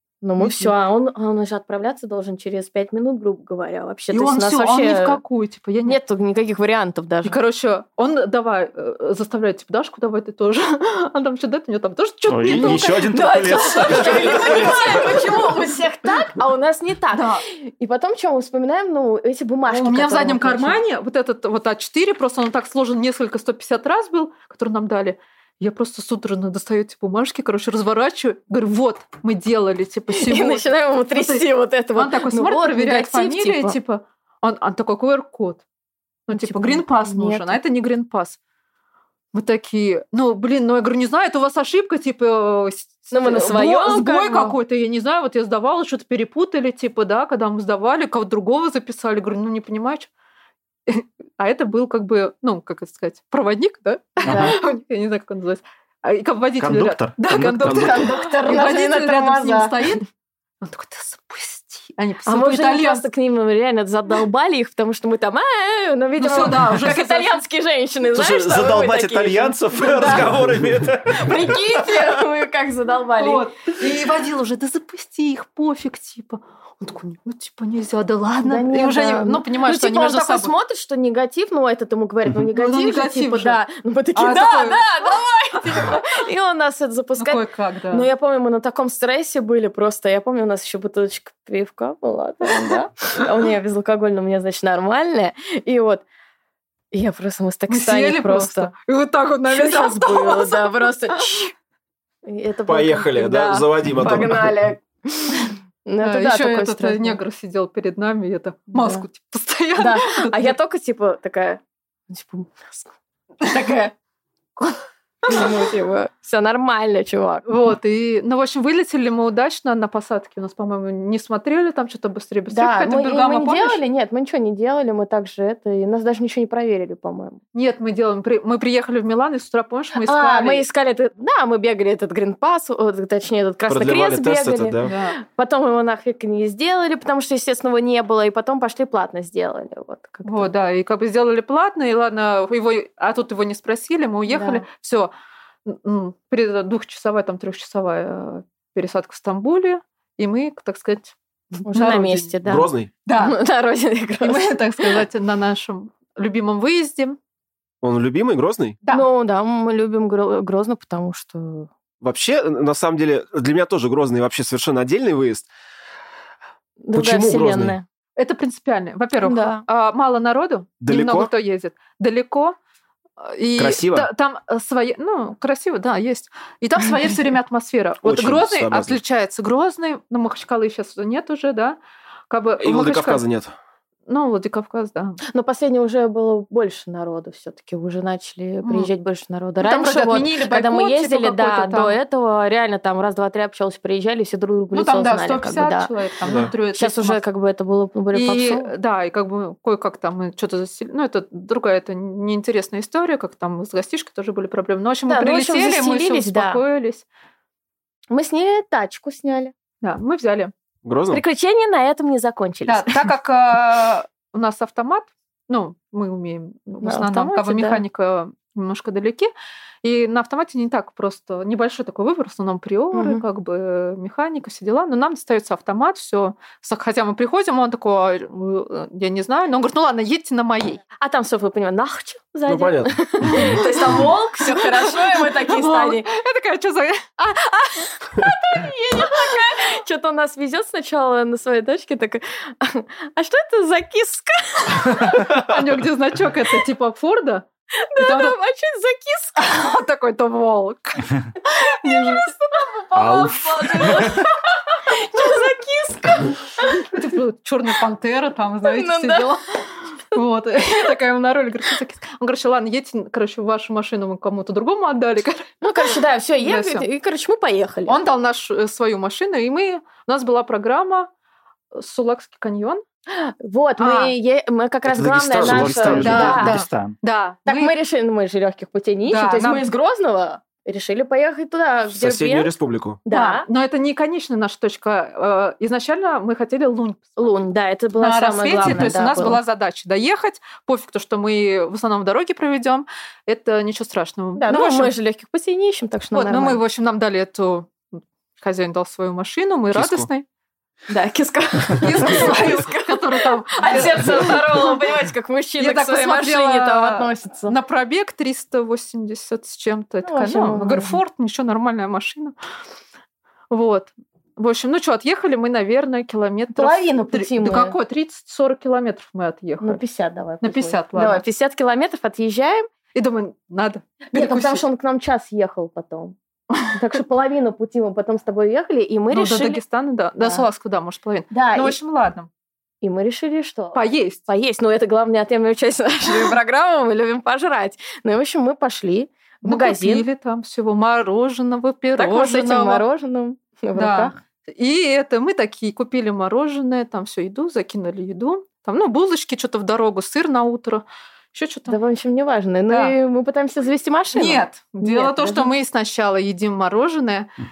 Ну, мы Мгм. все, а он, а он же отправляться должен через пять минут, грубо говоря, вообще. и То есть он у нас все, вообще он ни в какую, типа, я не нет тут никаких вариантов И, даже. короче, он давай, э, заставляет, типа, Дашку, давай ты тоже. Она там что-то, у нее там тоже что-то Ой, не то. Еще один Да, Туркулес. Я не понимаю, почему у всех так, а у нас не так. Да. И потом, что мы вспоминаем, ну, эти бумажки. У меня в которые заднем мы получили. кармане вот этот вот А4, просто он так сложен несколько 150 раз был, который нам дали. Я просто судорожно достаю эти бумажки, короче, разворачиваю, говорю, вот, мы делали, типа, И сегодня. начинаем ему трясти вот это вот. Он такой Ну, смотрит, вот проверяет негатив, фамилию, типа. типа, он, он такой QR-код. Ну, Ну, типа, типа, Green Pass нет. нужен, а это не Green Pass. Мы такие, ну, блин, ну, я говорю, не знаю, это у вас ошибка, типа, э, с- Ну, мы на сбой- своём, сбой как бы. какой-то, я не знаю, вот я сдавала, что-то перепутали, типа, да, когда мы сдавали, кого-то другого записали, говорю, ну, не понимаю, чё». А это был как бы, ну, как это сказать, проводник, да? Да. Я не знаю, как он называется. А, И как водитель. ря- Кондуктор? Да, Кондуктор. кондуктор. Кондуктор И нажми на водитель рядом с ним тормоза. стоит. Он такой, да запусти. Они А писали мы уже не по-итальянски. просто к ним а реально задолбали их, потому что мы там, «Э, э, э», ну, видимо, всё, да, уже как всё итальянские женщины, Слушай, знаешь, что вы задолбать такие же. итальянцев Да. разговорами. это- Прикиньте, мы как задолбали. Вот. И водил уже, да запусти их, пофиг, типа. Он такой, ну, типа, нельзя, да ладно. Да И нет, уже, да. они, ну, понимаешь, ну, что типа, они он между такой собой. смотрит, что негатив, ну, этот ему говорит, ну, Мгм. негатив, Ну, же, негатив типа, же. да. Ну, мы такие, А да, такой- да, давай, типа. И он нас это Ну, запускает. кое-как, да. Ну, я помню, мы на таком стрессе были просто. Я помню, у нас еще бутылочка пивка была там, да? А у меня безалкогольная, у меня, значит, нормальная. И вот, и я просто, мы с Мы таксани сели просто. просто. И вот так вот на весь Сейчас было, автобус. да, просто. чш. И это было Поехали, как- да, заводи а потом. Погнали. Ну, это да, еще такой этот э, страшный. негр сидел перед нами, и я так маску типа, постоянно. Да. А я только, типа, такая... ну, Типа, «Маску». Такая... Ну, типа, все нормально, чувак. Вот, и, ну, в общем, вылетели мы удачно на посадке. У нас, по-моему, не смотрели там что-то быстрее, быстрее. Да, Какая-то мы, и Бергама, мы не помнишь? делали, нет, мы ничего не делали, мы также это, и нас даже ничего не проверили, по-моему. Нет, мы делаем. при- Мы приехали в Милан, и с утра, помнишь, мы искали. А, мы искали этот, да, мы бегали этот гринпас, точнее, этот Красный Продлевали Крест тест бегали. этот, да? Да. Потом его нафиг не сделали, потому что, естественно, его не было, и потом пошли платно сделали. Вот, как-то. Вот, да, и как бы сделали платно, и ладно, его, а тут его не спросили, мы уехали, Да. все. Двухчасовая, там, трехчасовая э, пересадка в Стамбуле, и мы, так сказать, Уже на родине. месте, да. Грозный? Да, На родине и Грозного. мы, так сказать, на нашем любимом выезде. Он любимый, Грозный? Да. Ну да, мы любим Гро- Грозно, потому что... Вообще, на самом деле, для меня тоже Грозный вообще совершенно отдельный выезд. Другая Почему Грозный? вселенная. Это принципиально. Во-первых, Да. а, мало народу, Далеко? немного кто ездит. Далеко. а, И Красиво? та- там э, своя, ну, красиво, да, есть. И там своя все время атмосфера. Вот Очень Грозный сообразно. отличается. Грозный, ну, Махачкалы сейчас нет уже, да. Как бы И в Владикавказа нет. Ну, Владикавказ, да. Но последнее уже было больше народу все-таки, уже начали М. приезжать больше народа. Ну, там Раньше вроде вот, отменили когда мы бойкот, типа, ездили, да, какой-то там. до этого реально там раз, два, три общалось, приезжали, все друг друга Ну, лицо там, да, знали, 150 как бы, да. человек. Там, Да. ну, трё- Сейчас 300 уже максимум. как бы это было ну, более попсово. И, да, и как бы кое-как там мы что-то засели. Ну, это другая, это неинтересная история, как там с гостишкой тоже были проблемы. Но, в общем, Да, мы ну, в общем, прилетели, мы все заселились, да. успокоились. Мы с ней тачку сняли. Да. мы взяли. В Грозном? Приключения на этом не закончились. Да, так как э, у нас автомат, ну, мы умеем в На основном, как автомате, бы да. механика немножко далеки. И на автомате не так просто. Небольшой такой выбор, в основном приоры, Мгм. как бы механика, все дела. Но нам достается автомат, все. Хотя мы приходим, он такой, «Ай, э, я не знаю. Но он говорит, ну ладно, едьте на моей. А там, чтобы вы понимали, нахуй сзади. Ну, понятно. То есть там волк, все хорошо, и мы такие Волк. стали. Я такая, что за... Что-то нас везет сначала на своей дочке, такая, а что это за киска? У него где значок, это типа Форда? И там Там, а что это за киска? «А, такой-то волк. Мне же- Ауф. Ну, Что за киска? типа черная пантера, там, знаете, Ну все да. дела. Вот, И я такая ему на роли, говорю, что за киска? Он, короче, ладно, едьте, короче, вашу машину мы кому-то другому отдали. короче. Ну, короче, да, все, всё. и, короче, мы поехали. Он дал нашу, э, свою машину, и мы, у нас была программа Сулакский каньон. Вот, А. мы, е- мы как Это раз главное Дагестан, наше... Дагестан же, да. да. Дагестан. Да. Так мы, решили, ну, мы же легких путей не ищем, Да, то есть нам- мы из Грозного решили поехать туда, в В соседнюю Дербент. республику. Да, но это не конечная наша точка. Э, Изначально мы хотели Лунь Лун, да, это была на самая Ну, а рассвете. главная, то есть да, у нас была. была задача доехать. Пофиг то, что мы в основном в дороге проведем. Это ничего страшного. Да, в ну, общем, мы же легких путей не ищем, так что вот, нам ну, мы, в нормально. общем, нам дали эту... Хозяин дал свою машину, мы Киску. радостные. Да, киска. Киску свою, которую там От сердца А здорового, понимаете, как мужчина Я к так своей посмотрела. машине там относится. на пробег 380 с чем-то. Я Ну, такая, вообще ну, нормально. говорю, Форд, ничего, нормальная машина. Вот. В общем, ну что, отъехали мы, наверное, километров... Половину три- пути Да мы. Ну, какой? 30-40 километров мы отъехали. На 50 давай. На пусть 50, будет. ладно. Давай, 50 километров отъезжаем. И думаю, надо. Нет, ну, потому перекусить. что он к нам час ехал потом. Так что половину пути мы потом с тобой ехали, и мы Ну, до решили... Дагестана, да. Да. До Саласка, да, может, половина. Да, ну, в и- общем, ладно. и мы решили, что... Поесть. Поесть, ну это главная отъемлемая часть нашей программы, мы любим пожрать. Ну и в общем мы пошли в магазин, Накупили там всего мороженого, так вот с этим пирожного. мороженым в Да. руках. И это мы такие купили мороженое, там всю еду, закинули еду. Там, ну, булочки что-то в дорогу, сыр на утро, еще что-то. Да, в общем, неважно. Ну Да. и мы пытаемся завести машину. Нет, дело Нет, то, что даже- мы сначала едим мороженое